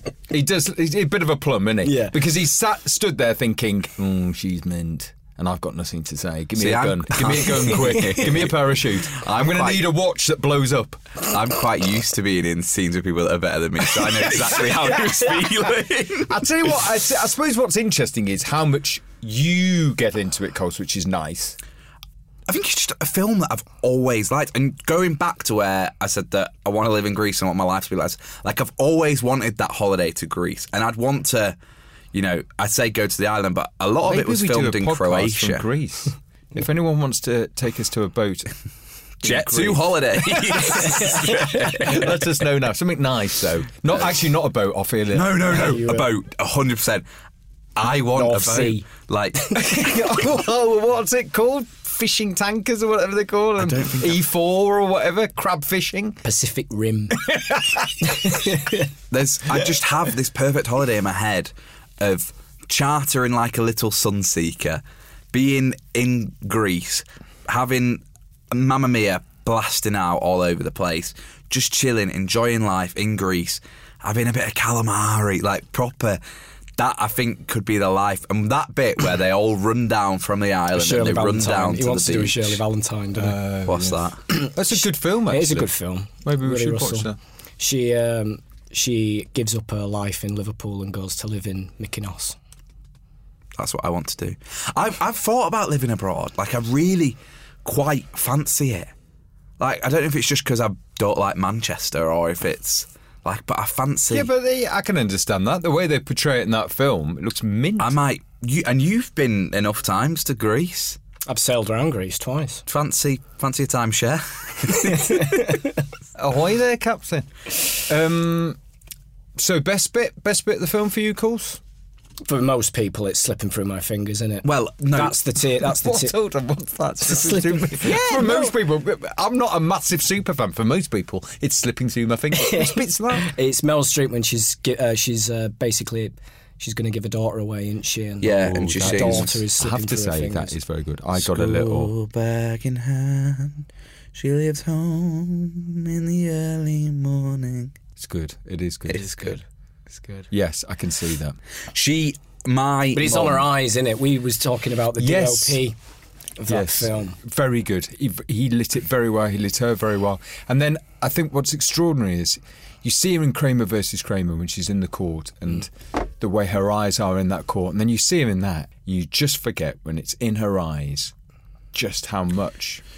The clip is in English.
He does. He's a bit of a plum, isn't he? Yeah. Because he sat, stood there thinking, mm, "She's mint." And I've got nothing to say. Give me See, a I'm- gun. Give me a gun quick. Give me a parachute. I'm, going to quite- need a watch that blows up. I'm quite used to being in scenes with people that are better than me, so I know exactly how he was feeling. I tell you what. I, I suppose what's interesting is how much you get into it, Coles, which is nice. I think it's just a film that I've always liked. And going back to where I said that I want to live in Greece and want my life to be like, this, like I've always wanted that holiday to Greece, and I'd want to, you know, I'd say go to the island, but a lot of it was filmed in Croatia. Greece. If anyone wants to take us to a boat, Jet two holiday. let us know now. Something nice, though. Not actually not a boat. I feel it. no, no, no, a boat, hundred percent. I want North a boat. Sea. Like oh, what's it called? Fishing tankers or whatever they call them. E4 E or whatever. Crab fishing. Pacific Rim. There's, I just have this perfect holiday in my head of chartering like a little sunseeker, being in Greece, having Mamma Mia blasting out all over the place, just chilling, enjoying life in Greece, having a bit of calamari, like proper. That I think could be the life, and that bit where they all run down from the island and Shirley they run Valentine. down he to the wants to do a beach. Shirley Valentine, doesn't he? What's that? That's a good film, Uh, actually. It is a good film. Maybe we Willie should watch Russell. that. She um, she gives up her life in Liverpool and goes to live in Mykonos. That's what I want to do. I've, I've thought about living abroad. Like, I really quite fancy it. Like, I don't know if it's just because I don't like Manchester or if it's like, but I fancy. Yeah, but they, I can understand that. The way they portray it in that film, it looks mint. I might. You and you've been enough times to Greece. I've sailed around Greece twice. Fancy, fancy a timeshare. Ahoy there, Captain. Um, so, best bit, best bit of the film for you, Coles? For most people, it's slipping through my fingers, isn't it? Well, no. that's the tier. That's the What? tier. Hold on, what's that? Slipping- for most people, I'm not a massive super fan. For most people, it's slipping through my fingers. Which bit's that? It's Meryl Streep when she's gi- uh, she's uh, basically she's going to give her daughter away, isn't she? And Yeah, and she her sings. daughter is I slipping have to through her say fingers. that is very good. I got a little. School bag in hand, she lives home in the early morning. It's good. It is good. It's good. It's good. Yes, I can see that. She, my, But it's mum- on her eyes, isn't it? We was talking about the Yes. DOP of that film. Very good. He, he lit it very well. He lit her very well. And then I think what's extraordinary is you see her in Kramer versus Kramer when she's in the court and the way her eyes are in that court. And then you see her in that. You just forget when it's in her eyes just how much